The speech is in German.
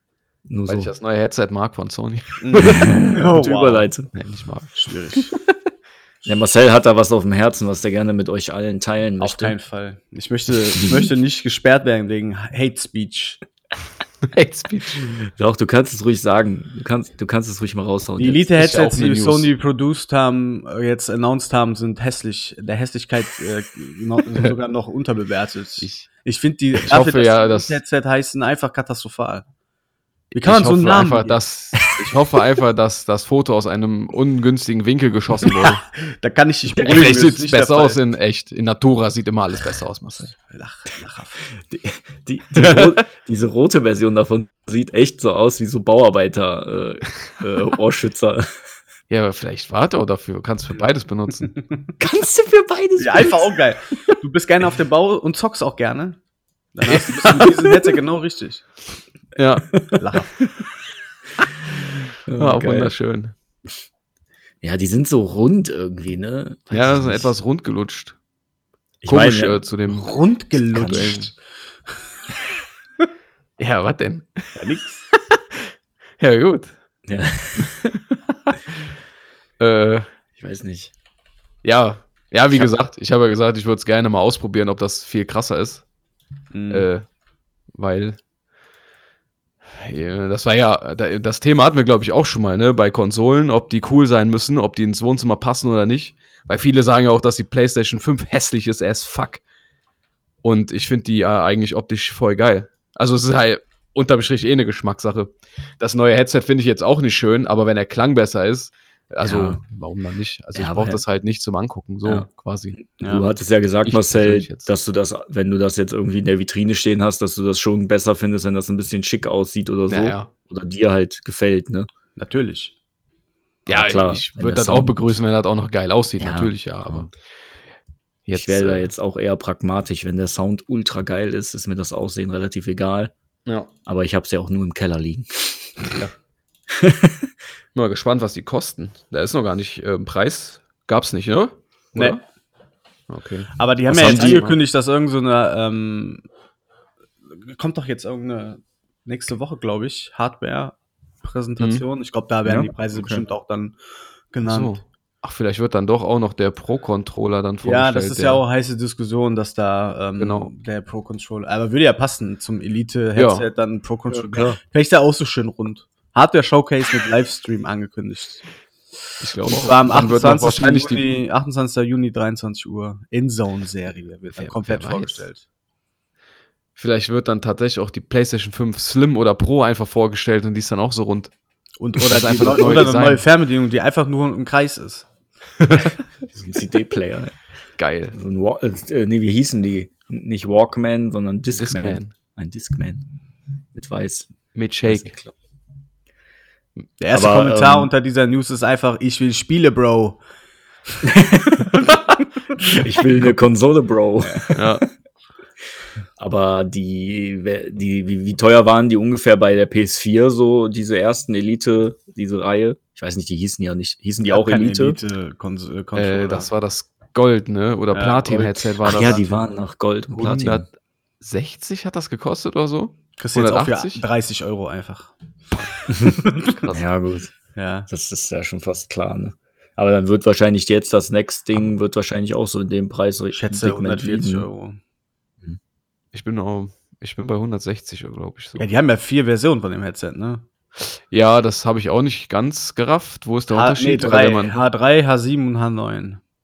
Nur Weil so. ich das neue Headset mag von Sony. oh, Gute Überleitung. Nee, nicht mag. Schwierig. Der Marcel hat da was auf dem Herzen, was der gerne mit euch allen teilen Auf möchte. keinen Fall. Ich möchte, ich möchte nicht gesperrt werden wegen Hate Speech. Hate Speech. Doch, du kannst es ruhig sagen. Du kannst, du kannst es ruhig mal raushauen. Die jetzt. ist ja auch Elite-Headsets, eine die News. Sony produced haben, äh, jetzt announced haben, sind hässlich, der Hässlichkeit äh, noch, sind sogar noch unterbewertet. Ich, Ich, finde die, ich hoffe ja, dass- Headset heißen einfach katastrophal. Wie ich, kann man so einen hoffe Namen? einfach, dass, ich hoffe einfach, dass das Foto aus einem ungünstigen Winkel geschossen wurde. geben? da kann ich dich beruhigen. Vielleicht das sieht ist es nicht der besser Fall. aus in echt. In Natura sieht immer alles besser aus, Marcel. Lach, lachhaft. Die, die ro diese rote Version davon sieht echt so aus wie so Bauarbeiter äh, äh, Ohrschützer. Ja, aber vielleicht warte auch dafür. Kannst für beides benutzen. Kannst du für beides Ja, einfach auch geil. Du bist gerne auf dem Bau und zockst auch gerne. Dann hast du bist du mit diesem Headset genau richtig. ja, Lachhaft. Ja, war auch geil. wunderschön. Ah, Ja, die sind so rund irgendwie, ne? Weiß Ja, ich so nicht. etwas rundgelutscht. Ich Komisch meine, äh, zu dem. Rundgelutscht. Ja, was denn? Ja, nix. Ja, gut. Ja. äh, ich weiß nicht. ja, ja, wie Ich hab- gesagt, ich habe ja gesagt, ich würde es gerne mal ausprobieren, ob das viel krasser ist. Äh, weil äh, das war ja, da- das Thema hatten wir, glaube ich, auch schon mal, ne? Bei Konsolen, ob die cool sein müssen, ob die ins Wohnzimmer passen oder nicht. Weil viele sagen ja auch, dass die PlayStation 5 hässlich ist, as fuck. Und ich finde die äh, eigentlich optisch voll geil. Also es ist halt unterm Strich eh eine Geschmackssache. Das neue Headset finde ich jetzt auch nicht schön, aber wenn der Klang besser ist, also Ja. warum dann nicht? Also Ja, ich aber brauche ja. das halt nicht zum Angucken, so Ja. quasi. Du hattest ja gesagt, Ich Marcel, persönlich jetzt. dass du das, wenn du das jetzt irgendwie in der Vitrine stehen hast, dass du das schon besser findest, wenn das ein bisschen schick aussieht oder so. Naja. Oder dir halt gefällt, ne? Natürlich. Ja, Ja, klar, ich wenn würde der das auch Sound- begrüßen, wenn das auch noch geil aussieht, Ja, natürlich, ja, aber jetzt, ich wäre da äh, jetzt auch eher pragmatisch. Wenn der Sound ultra geil ist, ist mir das Aussehen relativ egal. Ja. Aber ich habe es ja auch nur im Keller liegen. bin mal gespannt, was die kosten. Da ist noch gar nicht äh, ein Preis, gab's nicht, ne? Nee. Oder? Okay. Aber die haben Was ja haben jetzt die? angekündigt, dass irgend so eine ähm, kommt doch jetzt irgendeine nächste Woche, glaube ich, Hardware-Präsentation. Ich glaube, da werden Ja, die Preise okay. bestimmt auch dann So. genannt. Mhm. Ach, vielleicht wird dann doch auch noch der Pro-Controller dann Ja, das ist ja der- auch heiße Diskussion, dass da ähm, Genau. der Pro Controller. Aber würde ja passen zum Elite-Headset, Ja. dann Pro Ja, Controller. klar. Vielleicht da auch so schön rund. Hardware Showcase mit Livestream angekündigt. Ich glaube Und auch. zwar am Dann wird noch 28. wahrscheinlich die. Juni, 28. Juni 23 Uhr in Zone Serie wird dann Wer- komplett wer weiß. vorgestellt. Vielleicht wird dann tatsächlich auch die PlayStation 5 Slim oder Pro einfach vorgestellt und die ist dann auch so rund. Und Das oder, ist die einfach neu, das neue oder eine Design. neue Fernbedienung, die einfach nur im Kreis ist. So ein CD-Player. ne? Geil. So ein Wa äh, nee, wie hießen die? Nicht Walkman, sondern Discman. Discman. Ein Discman. Mit weiß. Mit Shake. Der erste Aber, Kommentar ähm, unter dieser News ist einfach, ich will Spiele, Bro. Ich will eine Konsole, Bro. Ja. Aber die, wer- die wie, wie teuer waren die ungefähr bei der PS4 so diese ersten Elite, diese Reihe? Ich weiß nicht, die hießen ja nicht, hießen die auch Keine Elite? Kons- äh, Controller. äh, das war das Gold, ne? Oder Ja, Platin-Headset war Ach das. ja, die waren nach Gold und Platin. 160 hat das gekostet oder so? Kriegst du jetzt auch für 180? 30 Euro einfach. Krass. Ja gut, Ja. das ist ja schon fast klar. Ne? Aber dann wird wahrscheinlich jetzt das Next Ding wird wahrscheinlich auch so in dem Preis ne? Ich schätze 140 Mhm. Euro. Ich bin auch, ich bin bei 160, glaube ich. So. Ja, die haben ja vier Versionen von dem Headset, ne? Ja, das habe ich auch nicht ganz gerafft. Wo ist der H- Unterschied? Ah, nee, Oder drei, wenn man, H3, H7 und H9.